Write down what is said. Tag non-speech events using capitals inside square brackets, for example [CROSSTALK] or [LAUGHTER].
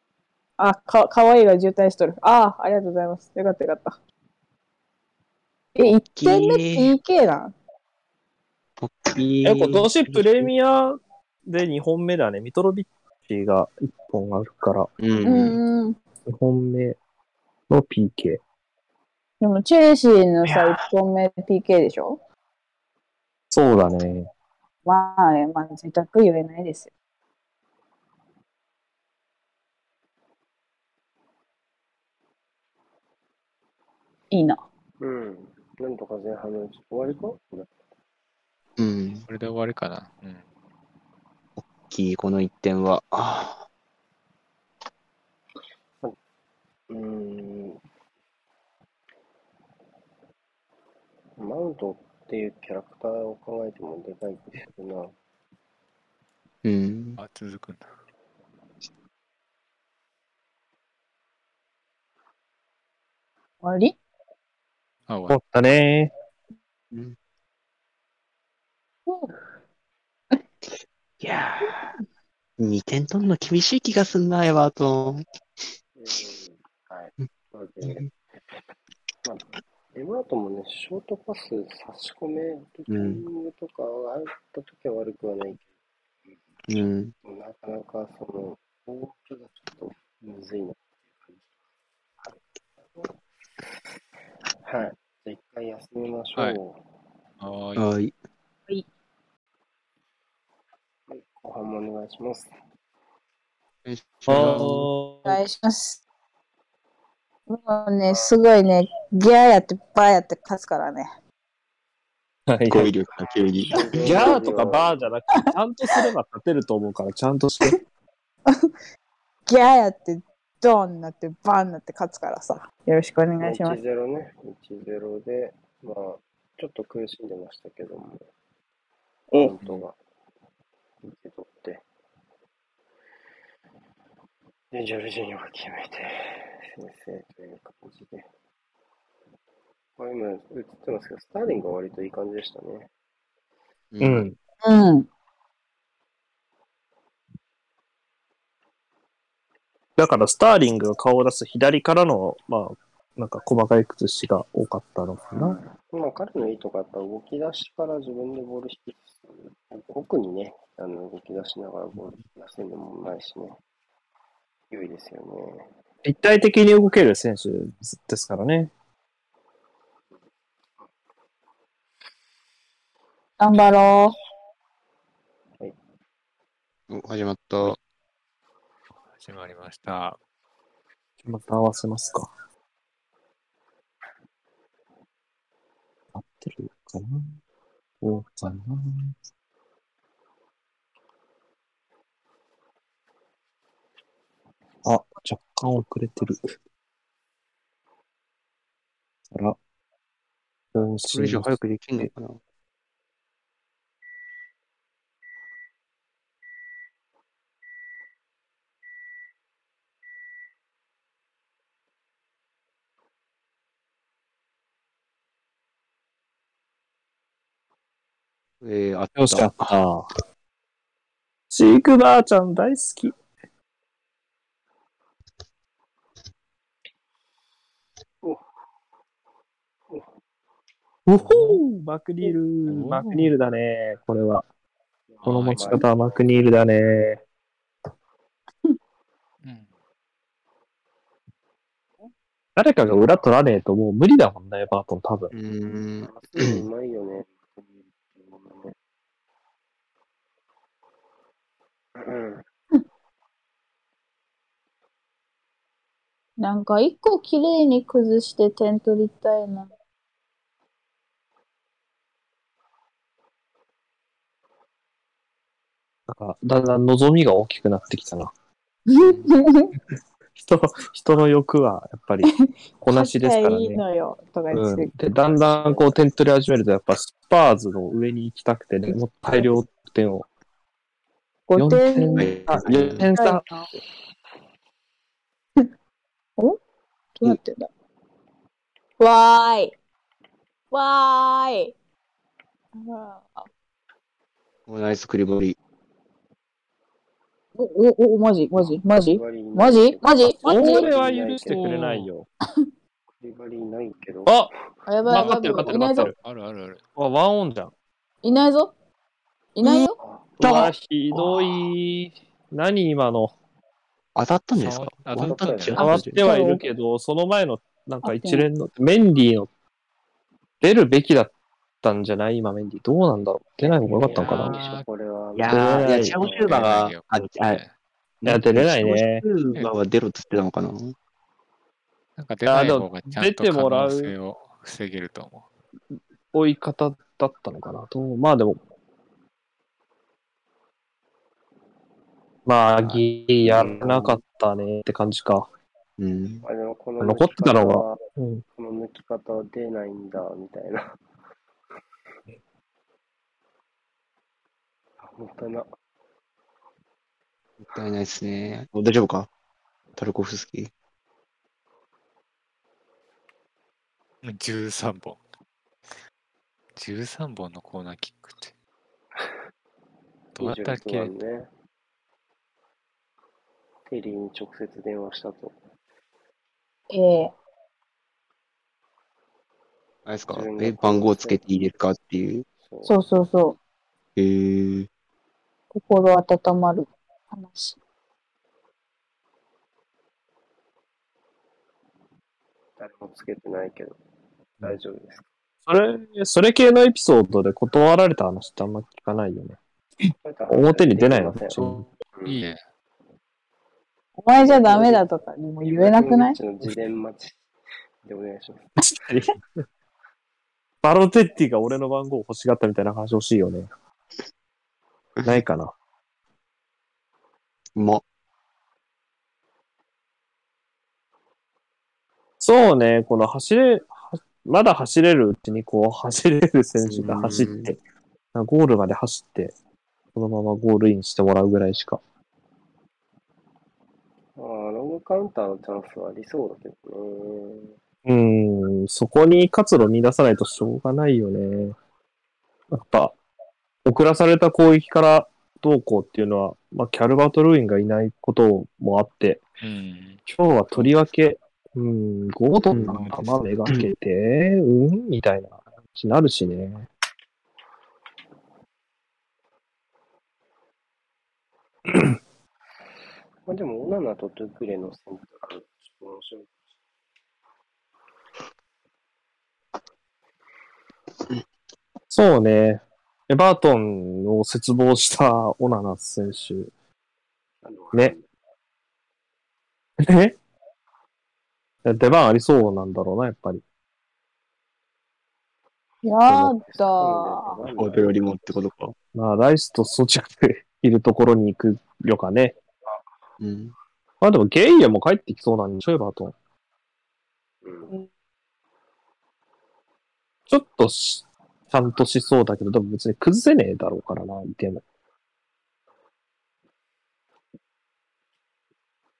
あ、か、かわいいが渋滞しとる。ああ、ありがとうございます。よかったよかった。え、1点目 PK なんポッキー。え、今年プレミアで2本目だね。ミトロビッチが1本あるから、うん。うん。 2本目の PK。でも、チェルシーのさ、1本目 PK でしょそうだね。まあ、ね、まあ、贅沢言えないですよ。いいな。うん。なんとか前半のうち終わりかこれうん。これで終わりかな。うん。キー、この一点は。あうーん。マウントっていうキャラクターを考えてもでかいですよな。ーうん。あ、続くんだ。終わりあ、終わ思ったね。いやー、2点取るの厳しい気がすんな、エバートン。うんはい。まずねまあ、エバートンもね、ショートパス差し込めるタイミングとかがあったときは悪くはないうん。けど、なかなかその、大きがちょっとむずいなっていう感じ。はい。じゃあ一回休みましょう。はいり。はーい。ははい。い後半もお願いします。お願いします。もうね、すごいね、ギャーやって、バーやって勝つからね。はい語彙力が急に。ギャーとかバーじゃなくて、ちゃんとすれば立てると思うから、ちゃんとして。ギャーやって、ドーンになって、バーンになって勝つからさ。よろしくお願いします。 1-0ね、1-0で、まあ、ちょっと苦しんでましたけども、ええ本当が受け取って、で、ジョルジーニョが決めて、先制という感じで。まあ、今映ってますけど、スターリングは割といい感じでしたね。うう。ん。うん。だから、スターリングが顔を出す左からの、まあ、なんか細かい崩しが多かったのかな。まあ、彼のいいとこはやっぱ動き出しから自分でボール引き出す。奥にね、あの動き出しながらボール引き出せるのもないしね。良いですよね。立体的に動ける選手ですからね。頑張ろお始まった。始まりました。また合わせますか。合ってるかなどうかなあ、若干遅れてる。あら。更これ以新上早くできんのかなえー、あっよしかたっ。た。シークばあちゃん大好き。おほーマクニールおマクニールだね、これは。この持ち方はマクに。ニールだね。うん。誰かが裏取らねえともう無理だもんね、バートン多分う。ーん。うまいよね。うん。なんか一個綺麗に崩して点取りたいな。なんか、だんだん望みが大きくなってきた [LAUGHS] な。人、人の欲はやっぱり、こなしですから勝ちゃいね。いのよとか言うってん、でだんだんこう点取り始めると、やっぱスパーズの上に行きたくてね、もう大量点を。 5 4点点差、4点差。どうなってんだわーい。わーい。あーおナイスクリボリ。お、お、お、マジ、マジ、マジ、割りないマジ、マジ、マジ。俺は許してくれないよ。デリバリーないけど。ああやばいや勝っばいてるや勝ってる勝っばい。いないぞて。る。あるあるある。あワンオンじゃん。いないぞ。いないよ。うわ、ひどい。何今の。当たったんじゃないですか触っワンタッチ当当変たわったっんじゃてないはいるけど、その前の、なんか一連の、メンディーの、出るべきだったんじゃない今、メンディー。どうなんだろう出ないのが良かったのかいなやーこれは。ですか出れないやー、いや、いチアゴシューバーが、あ、あ、ねいや出れないねチアゴシューバーは出ろって言ってたのかななんか出ないあでも方がちゃんと出て可もらう能性を防げると思追い方だったのかなと。まあでも。まあ、ギリやらなかったねって感じか。うん。あでもこの残ってたのがはうん。この抜き方は出ないんだ、みたいな。あ本当な。もったいないですね。お大丈夫かタルコフスキー。う。13本。13本のコーナーキックって。どうやったら切26れ番ね。テリーに直接電話したと。ええあれですか自分がえ、番号つけて入れるかっていう。そうそうそうそう。へー。心温まる話。誰もつけてないけど、大丈夫です。それ、それ系のエピソードで断られた話ってあんま聞かない [LAUGHS] よね。表に出ないの、こっちこういいね。お前じゃダメだとか、もう言えなくないの自伝待ちでお願いします。っちにバロテッティが俺の番号欲しがったみたいな話欲しいよね。ないかな。うまっ。そうね、この走れ、はまだ走れるうちにこう [LAUGHS] 走れる選手が走って、ゴールまで走って、そのままゴールインしてもらうぐらいしか。ああ、ロングカウンターのチャンスはありそうだけどね。うーん、そこに活路を見出さないとしょうがないよね。やっぱ、遅らされた攻撃からどうこうっていうのは、まあ、キャルバート・ルーインがいないこともあって、うん。今日はとりわけ、うーん、ゴードンなんかまあめがけて、うん、みたいな感じになるしね。まあでも、オナナとトゥクレの選択、ちょっと面白い。そうね。エバートンを絶望したオナナ選手。あのね。え出番ありそうなんだろうな、やっぱり。やだそうー。だよオペロリモってことか。まあ、ライスとソチャでいるところに行くよかね。うん。まあでもゲイヤも帰ってきそうなんでしょ、エバートン。うんちょっとし、ちゃんとしそうだけど、でも別に崩せねえだろうからな、いても。